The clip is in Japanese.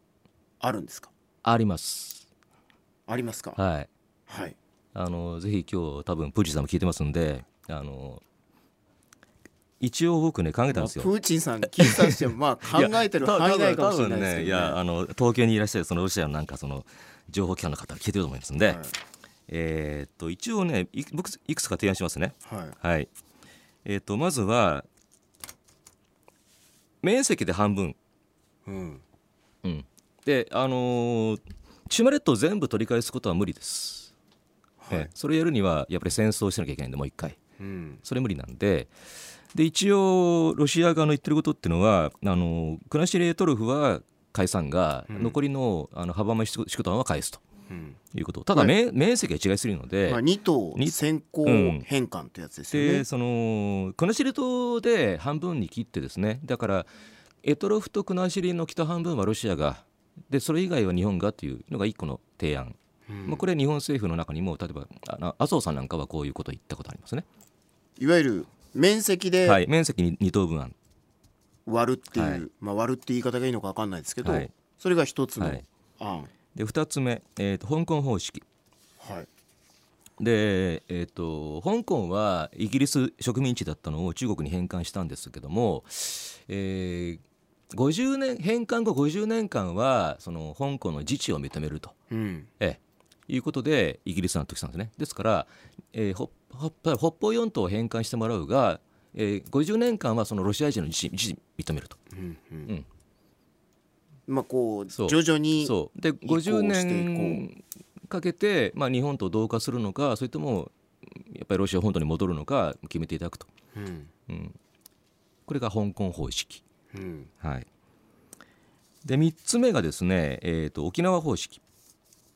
あるんですかありますありますかはい、はいあのぜひ今日多分プーチンさんも聞いてますんであの一応僕ね考えたまんあ、でプすよ、ーチンさん聞いたとしてもまあ考えてるや範囲内かもしれ多分ないですねいけど、ねやあの東京にいらっしゃるそのロシアのなんかその情報機関の方が聞いてると思いますんで、はいえーっと一応ねいく僕いくつか提案しますねはいはいえーっとまずは面積で半分うん、うんであのー千島列島全部取り返すことは無理です、はいええそれやるにはやっぱり戦争をしなきゃいけないんでもう一回うんそれ無理なんでで一応ロシア側の言ってることっていうのはあのクナシレトルフは解散が、ん残りのあのハバマシクタンは返すとうんいうことただ、はい面面積が違いすぎるので,、まあ、2島に先行うん返還ってやつですよねで、そのクナシレ島で半分に切ってですねだからエトロフとクナシレの北半分はロシアがでそれ以外は日本がというのが一個の提案、うんまあ、これ日本政府の中にも例えばあの麻生さんなんかはこういうことを言ったことありますね、いわゆる面積ではい、面積に2等分案割るっていう、はいまあ割るって言い方がいいのか分かんないですけど、はいそれが一つのはい案で2つ目、えー、と香港方式はいで、えー、と香港はイギリス植民地だったのを中国に返還したんですけども、えー50年返還後50年間はその香港の自治を認めると、うんええいうことでイギリスになってきたんですねですから、えーほほ北方四島を返還してもらうが、えー、50年間はそのロシア人の自治自治認めると。うんうんんまあこうそう徐々にそうで移行していこう50年かけて、まあ、日本と同化するのかそれともやっぱりロシア本土に戻るのか決めていただくとうんこれが香港方う式、んはい、で3つ目がですね、えー、と沖縄方式、